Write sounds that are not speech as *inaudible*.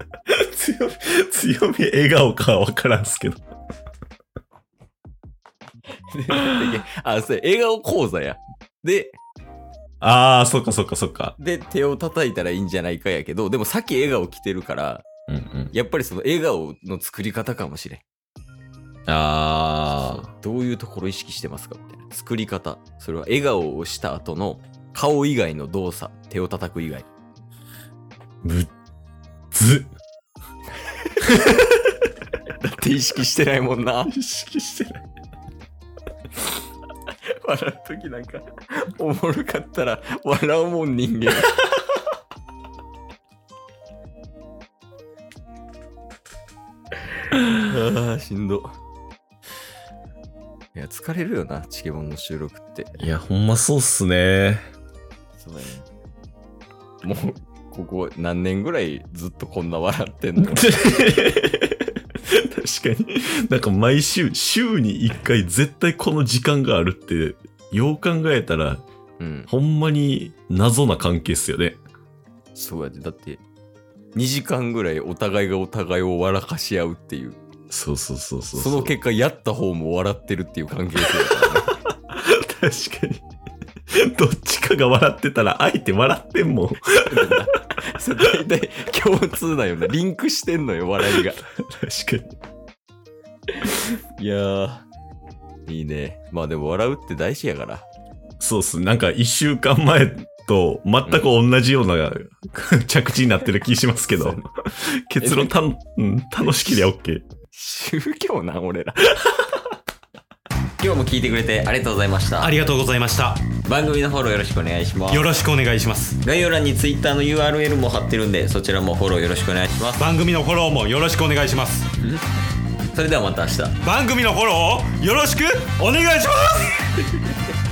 強み強み笑顔かは分からんすけど何やったっけあそうや笑顔講座やでああそっかそっかそっかで手を叩いたらいいんじゃないかやけどでもさっき笑顔来てるからうんうんやっぱりその笑顔の作り方かもしれんあそうどういうところ意識してますかみたいな作り方それは笑顔をした後の顔以外の動作手を叩く以外あむっずだって意識してないもんな意識してない笑う時なんかおもろかったら笑うもん人 *laughs* 間あーしんどいや疲れるよなチケボンの収録っていやほんまそうっすねそうだねもうここ何年ぐらいずっとこんな笑ってんの *laughs* 確かに。なんか毎週、週に1回絶対この時間があるって、よう考えたら、うん。ほんまに謎な関係っすよね。そうやで。だって、2時間ぐらいお互いがお互いを笑かし合うっていう。そうそうそうそう。その結果、やった方も笑ってるっていう関係性だからね確かに。どっちかが笑ってたら相手笑ってんもん。それ大体共通だよな。リンクしてんのよ、笑いが。確かに。いやー、いいね。まあでも笑うって大事やから。そうっす。なんか一週間前と全く同じような *laughs* 着地になってる気しますけそうどね。結論たん、うん、楽しきりゃ OK。宗教な、俺ら。今日も聞いてくれてありがとうございましたあ。りがとうございました番組のフォローよろしくお願いしますよ。ろしくお願いします概要欄に Twitter の URL も貼ってるんで、そちらもフォローよろしくお願いします。番組のフォローもよろしくお願いしますそれではまた明日。番組のフォローをよろしくお願いしま